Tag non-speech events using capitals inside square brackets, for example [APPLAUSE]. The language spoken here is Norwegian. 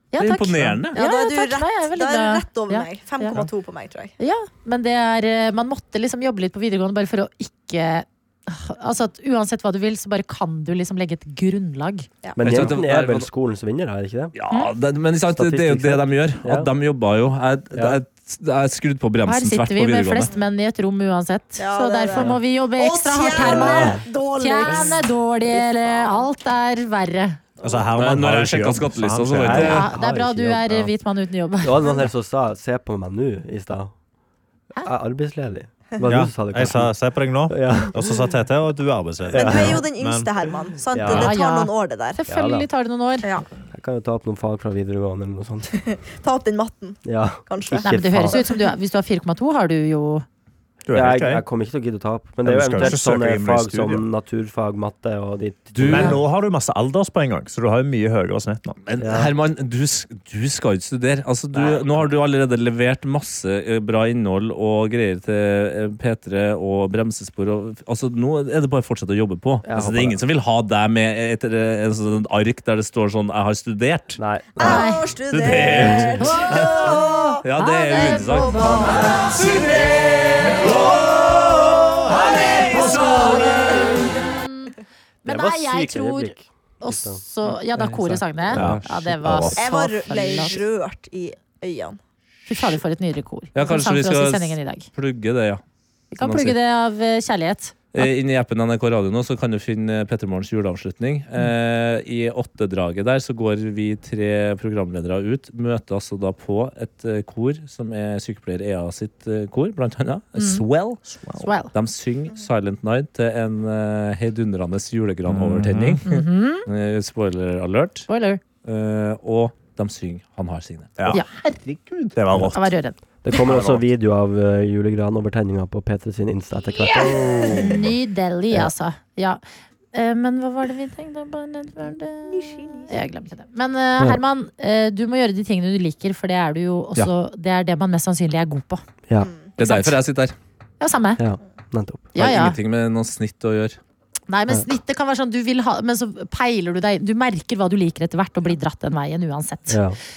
Ja, Det er takk. imponerende. ja, da er Ja, du takk. rett, Nei, jeg er veldig da er du glad. rett over Ja. meg. 5,2 på meg, tror jeg. Ja, men det er eh, Man måtte liksom jobbe litt på videregående bare for å ikke Altså at uansett hva du vil, så bare kan du liksom legge et grunnlag. Men Jeg synes jentene det var- er vel skolens vinner, er det ikke det? Ja, Mm. det, men ikke sant, det det er jo det de gjør. At de jobber jo. Jeg, Ja. jeg, jeg er skrudd på Her bremsen sånn tvert sitter på vi med videregående. flest menn i et rom uansett. Ja, så det er derfor det. må vi jobbe ekstra hardt, Herman. tjene dårligst. Tjene dårligere. Alt er verre. Altså, Herman Når har jo jeg sjekket ikke jobb, skattelista, så han så var skjer. det- Ja, har det er bra ikke du jobb, er ja. hvit mann uten [LAUGHS] jobb. Det var noen her som sa 'se på meg nå' i stad. Jeg er arbeidsledig. Det Var Ja, du som sa det? jeg sa Karsten? se på deg nå, Ja. og så sa TT og du er arbeidsledig. Men du er jo den Men- yngste, Herman. Sant? Ja. Det tar Ja, ja. noen år, det der. Selvfølgelig tar det noen år. Ja. Jeg kan jo ta opp noen fag fra videregående eller noe sånt. Ta opp den matten, Ja. kanskje. Nei, men det høres ut som du er, Hvis du har 4,2, har du jo Du er Jeg, helt grei. jeg kommer ikke til å gidde å ta opp. Ja, Men det er jo du skal jo eventuelt ikke søke sånne inn i fag studiet. som naturfag, matte og de Du- Men nå har du masse alderspoeng òg, så du har jo mye høyere snitt nå. Men Ja. Herman, du, s- du skal ikke studere. Altså, du, nå har du allerede levert masse eh, bra innhold og greier til eh, P3 og bremsespor. Og, altså, nå er det bare å fortsette å jobbe på. Jeg Altså, håper det er det. ingen som vil ha deg med et, et, et sånt ark der det står sånn 'jeg har studert'. Nei. Nei. Åh, studert! Åh, Ja, det er jo interessant. Det Men var nei, jeg sykt tror øyeblikk. også Ja, da koret sang det. Ja, Ja, det var shit. så Jeg var, ble flott. rørt i øynene. Fy fader, for et nydelig kor. Ja, Som kanskje vi sang for oss i skal- sendingen i dag. Plugge det, ja. Vi kan plugge det av eh, kjærlighet. Eh, Inni appen NRK Radio nå så kan du finne Pettermorgens juleavslutning. Eh, I åttedraget der så går vi tre programledere ut. Møter altså da på et eh, kor som er sykepleier EA sitt eh, kor, blant annet. Swell. Mm. Swell. De synger Silent Night til en eh, heidundrende Mm. julegranovertenning. Eh, Spoiler alert. Mhm. Spoiler. Eh, og de synger Han har sine. Ja, Det var rått. jeg var rødredd. Det kommer også video av uh, julegranovertenninga på P3 sin Insta etter hvert. Nydelig, altså. Ja. Eh, Men hva var det vi tenkte på? Det var det- Jeg glemte det. Men eh, Herman, eh, du må gjøre de tingene du liker, for det er du jo også Det er det man mest sannsynlig er god på. Ja, Det er derfor jeg sitter her. Ja, samme. ja, nettopp. Det har Ja, ja. ingenting med noe snitt å gjøre. Nei, men snittet kan være sånn du vil ha, men så peiler du deg Du merker hva du liker etter hvert, og blir dratt den veien uansett. Ja,